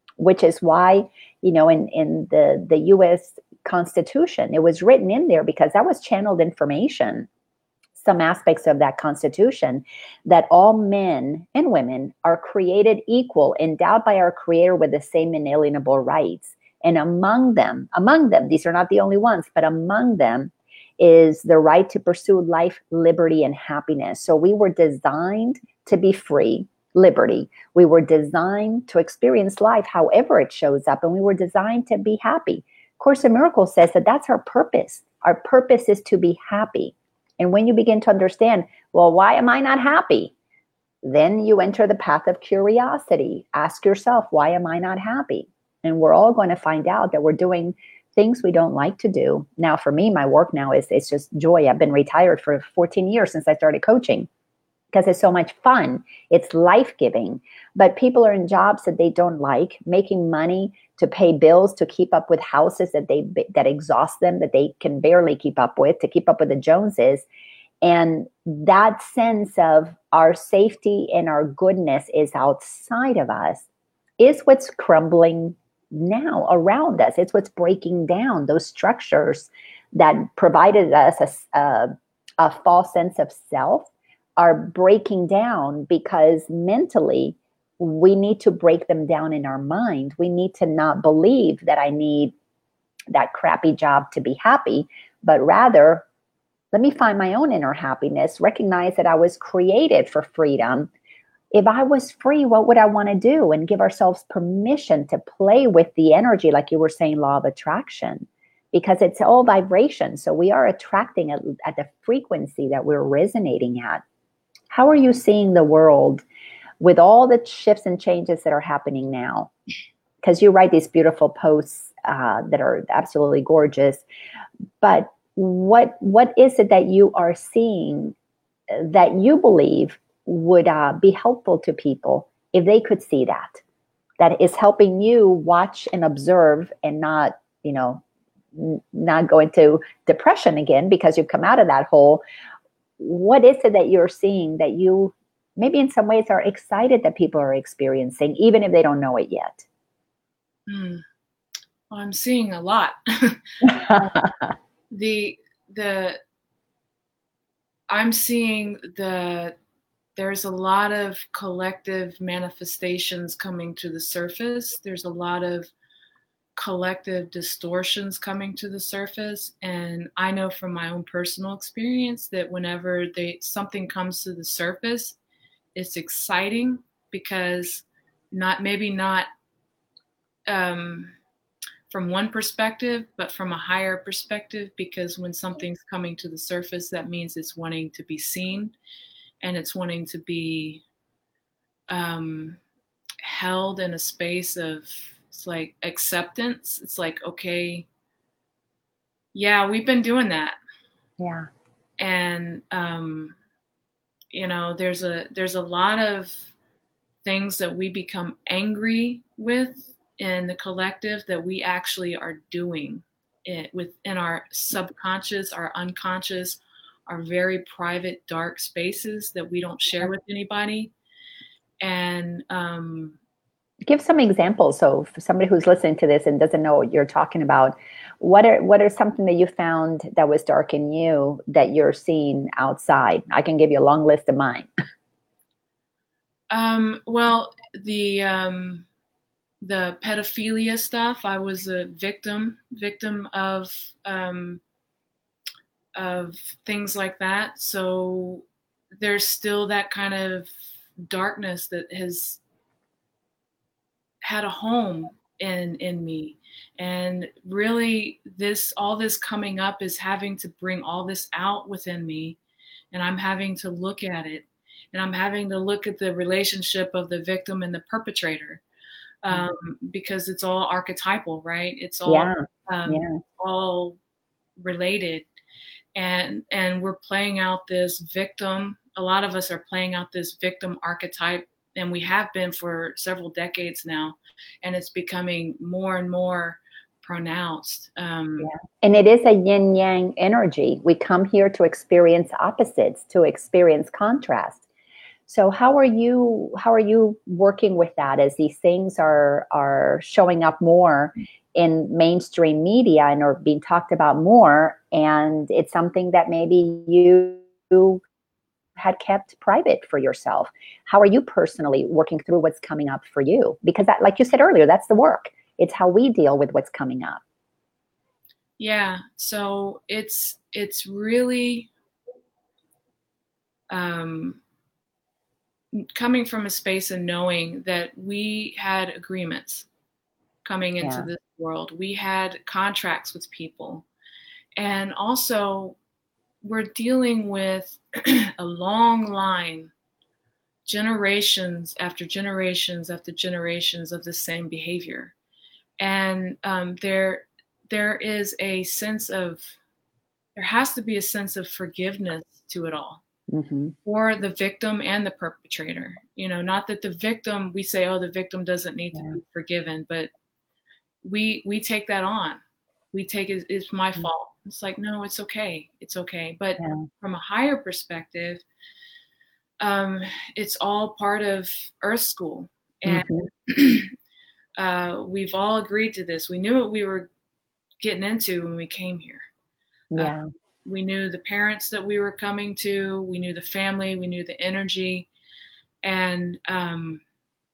which is why you know in in the the US constitution it was written in there because that was channeled information some aspects of that constitution that all men and women are created equal endowed by our creator with the same inalienable rights. And among them among them these are not the only ones but among them is the right to pursue life liberty and happiness. So we were designed to be free liberty. We were designed to experience life however it shows up, and we were designed to be happy. Course in Miracles says that that's our purpose. Our purpose is to be happy. And when you begin to understand, well, why am I not happy? Then you enter the path of curiosity. Ask yourself, why am I not happy? And we're all going to find out that we're doing things we don't like to do. Now, for me, my work now is it's just joy. I've been retired for 14 years since I started coaching because it's so much fun. It's life giving. But people are in jobs that they don't like, making money to pay bills, to keep up with houses that they that exhaust them, that they can barely keep up with, to keep up with the Joneses. And that sense of our safety and our goodness is outside of us, is what's crumbling now around us. It's what's breaking down those structures that provided us a, a, a false sense of self are breaking down because mentally we need to break them down in our mind. We need to not believe that I need that crappy job to be happy, but rather let me find my own inner happiness, recognize that I was created for freedom. If I was free, what would I want to do? And give ourselves permission to play with the energy, like you were saying, law of attraction, because it's all vibration. So we are attracting at, at the frequency that we're resonating at. How are you seeing the world with all the shifts and changes that are happening now? Because you write these beautiful posts uh, that are absolutely gorgeous, but what what is it that you are seeing that you believe would uh, be helpful to people if they could see that that is helping you watch and observe and not you know not go into depression again because you've come out of that hole what is it that you're seeing that you maybe in some ways are excited that people are experiencing even if they don't know it yet mm. well, i'm seeing a lot the the I'm seeing the there's a lot of collective manifestations coming to the surface. There's a lot of collective distortions coming to the surface. And I know from my own personal experience that whenever they something comes to the surface it's exciting because not maybe not um, from one perspective, but from a higher perspective, because when something's coming to the surface, that means it's wanting to be seen and it's wanting to be um, held in a space of it's like acceptance. It's like, okay, yeah, we've been doing that. Yeah. And um, you know, there's a there's a lot of things that we become angry with in the collective that we actually are doing it within our subconscious, our unconscious, our very private, dark spaces that we don't share with anybody. And um, give some examples. So, for somebody who's listening to this and doesn't know what you're talking about, what are what are something that you found that was dark in you that you're seeing outside? I can give you a long list of mine. Um, well, the um, the pedophilia stuff. I was a victim, victim of um, of things like that. So there's still that kind of darkness that has had a home in in me and really this all this coming up is having to bring all this out within me and i'm having to look at it and i'm having to look at the relationship of the victim and the perpetrator Mm-hmm. um, because it's all archetypal, right? It's all yeah. Um, yeah. all related, and and we're playing out this victim. A lot of us are playing out this victim archetype, and we have been for several decades now, and it's becoming more and more pronounced. Um, yeah. And it is a yin yang energy. We come here to experience opposites, to experience contrast. So how are you how are you working with that as these things are are showing up more in mainstream media and are being talked about more and it's something that maybe you had kept private for yourself. How are you personally working through what's coming up for you? Because that like you said earlier, that's the work. It's how we deal with what's coming up. Yeah, so it's it's really um coming from a space of knowing that we had agreements coming into yeah. this world. We had contracts with people. And also, we're dealing with a long line, generations after generations after generations of the same behavior. And um, there, there is a sense of, there has to be a sense of forgiveness to it all hmm for the victim and the perpetrator. You know, not that the victim we say, oh, the victim doesn't need Yeah. to be forgiven, but we we take that on. We take it, it's my Mm. fault. It's like, no, it's okay. It's okay. But Yeah. from a higher perspective, um, it's all part of Earth School. And Mhm. uh, we've all agreed to this. We knew what we were getting into when we came here. Yeah. We knew the parents that we were coming to, we knew the family, we knew the energy. And um,